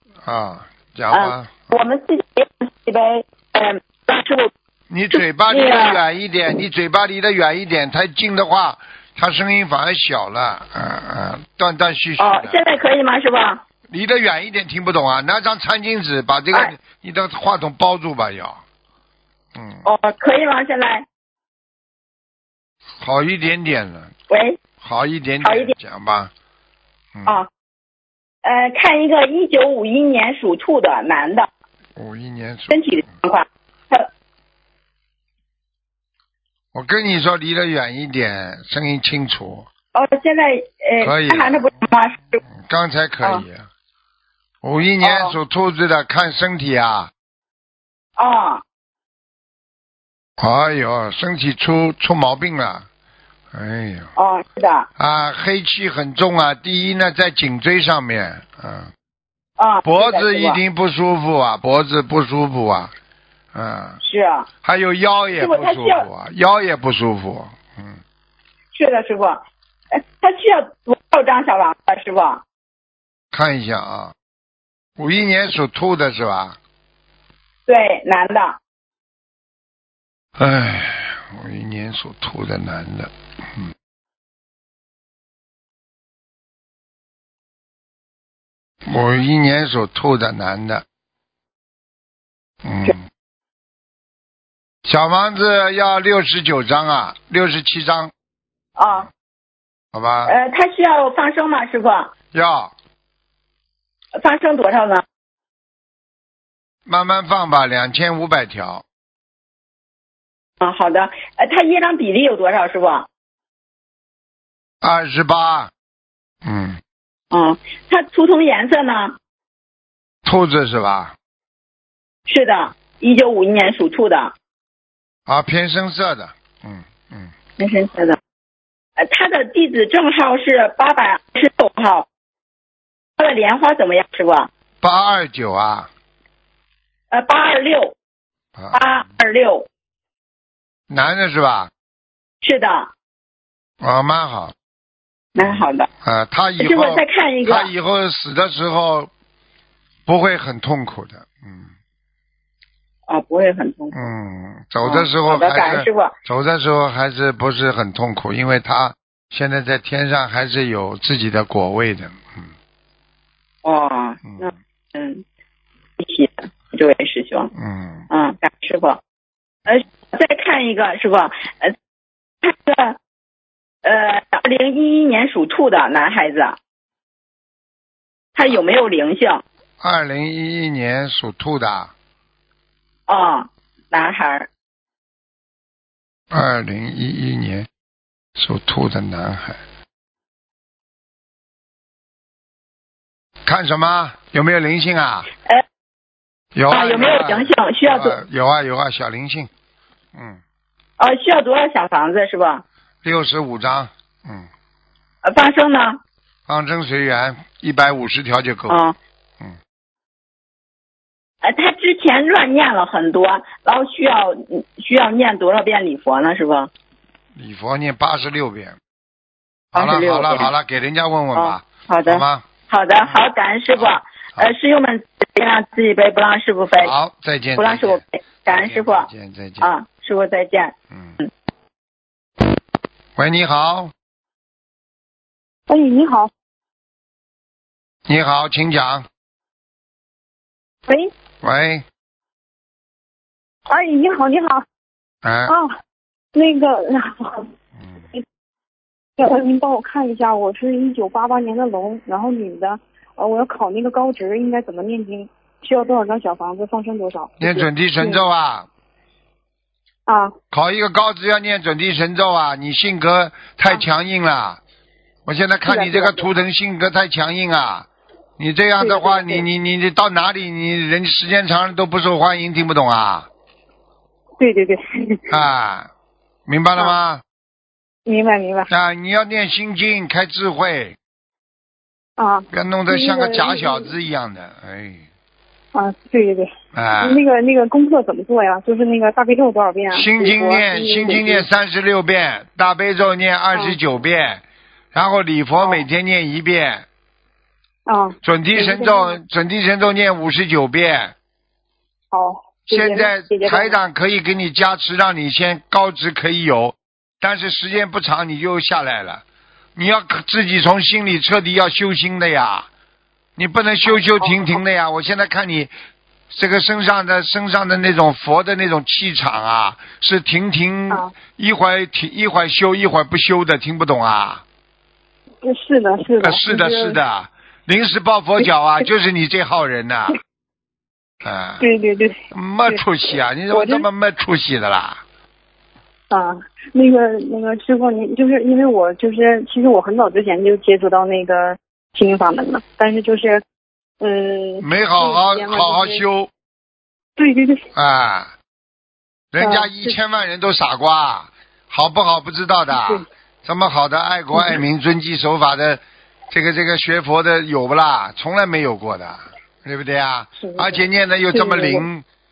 啊，讲吧，我们自己自呗，嗯，让师傅你嘴巴离得那个远一点，你嘴巴离得远一点，太近的话，它声音反而小了，嗯、嗯，断断续续哦，的，现在可以吗，师傅？哦离得远一点听不懂啊，拿张餐巾纸把这个、哎你的话筒包住吧，要，嗯，哦，可以吗？现在，好一点点了，喂，好一点好一点讲吧，嗯，哦，呃，看一个一九五一年属兔的男的，五一年属身体的状况，他我跟你说，离得远一点，声音清楚。哦，现在可以呃，看看他不是吗？师傅嗯刚才可以。啊五一年哦属兔子的，看身体啊！哦，哎呦，身体出出毛病了。哎呦，哦，是的，啊，黑气很重啊。第一呢，在颈椎上面，嗯，啊、脖是的子师傅一定不舒服啊，脖子不舒服啊，嗯，是啊还有腰也师不傅他舒服啊，腰也不舒服，嗯，是的，师傅，呃，他需要多少张小王子，啊师傅？看一下啊，五一年属兔的是吧？对，男的。唉，哎我一年属兔的男的，嗯，我一年属兔的男的，嗯是，小房子要六十九张啊，六十七张，啊，好吧？呃，他需要放生吗，师傅？要放生多少呢？慢慢放吧，两千五百条，啊，好的。呃，他业障比例有多少，师傅？二十八，嗯，嗯，他图腾颜色呢？兔子是吧？是的，一九五一年属兔的，啊，偏深色的，嗯嗯，那深色的。呃，他的地址证号是八百二十九号。他的莲花怎么样，师傅？八二九啊，呃，八二六，啊八二六，男的是吧？是的，嗯啊，蛮好蛮好的。啊，他以师傅后再看一个他，以后死的时候不会很痛苦的，嗯啊，不会很痛苦。嗯，走的时好候的，感还恩是师傅。走的时候还是不是很痛苦，因为他现在在天上还是有自己的果位的，嗯哦，那嗯嗯，一起的这位师兄。嗯，嗯，感谢师傅。呃，再看一个师傅，呃，看一个，呃，二零一一年属兔的男孩子，他有没有灵性？二零一一年属兔的，啊哦，男孩儿，二零一一年属兔的男孩，看什么？有没有灵性啊？呃，有啊，啊，有没有灵性？需要多啊有啊有啊，小灵性，嗯，呃，需要多少小房子，师傅？呃，六十五张，嗯，放生呢？方针随缘，一百五十条就够。嗯。嗯。呃，他之前乱念了很多，然后需要需要念多少遍礼佛呢，师傅？礼佛念八十六遍。好了86好了遍哦好了，给人家问问吧，好的好，吗？好的，好，感恩师傅。好呃，师兄们别让自己背，不让师傅背，好，再见。不哎让师傅再见背，感恩师傅再啊，见再见。师傅再见。嗯。喂，你好，哎，你好，你好，请讲。喂，喂，哎，你好，你好，哎，啊，那个，嗯呃，您帮我看一下，我是一九八八年的龙，然后女的，呃，我要考那个高职，应该怎么念经？需要多少张小房子？放生多少？念准提神咒啊，啊，考一个高职要念准提神咒啊。你性格太强硬了，我现在看你这个是的是的图腾性格太强硬啊。你这样的话，对对你你你你到哪里，你人时间长了都不受欢迎，听不懂啊对对对，啊，明白了吗？明白明白啊，你要念心经，开智慧，啊不要弄得像个那个假小子一样的，哎，啊，对对对，啊，那个那个功课怎么做呀？就是那个大悲咒多少遍啊？心经念礼佛心经嗯念，三十六遍，大悲咒念二十九遍，然后礼佛每天念一遍，啊，准提神每咒天准提神咒念五十九遍。好。谢谢现在谢谢台长可以给你加持，让你先高职可以有，但是时间不长你就下来了。你要可自己从心里彻底要修心的呀，你不能修修停停的呀。我现在看你这个身上的身上的那种佛的那种气场啊，是停停啊，一会儿停一会儿修一会儿不修的，听不懂啊？是的，是的，呃是的，，就是的，临时抱佛脚 啊，就是你这号人呐、啊，对对对，没出息啊！你怎么我就这是么没出息的啦？啊，那个那个师傅，您就是因为我就是，其实我很早之前就接触到那个心灵法门了，但是就是，嗯，没好好这个时间嘛好好就是修对对对，啊！人家啊一是千万人都傻瓜，好不好不知道的对。嗯这么好的爱国爱民、遵纪守法的，这个这个学佛的有不啦？从来没有过的，对不对啊是？的而且念的又这么对对对灵，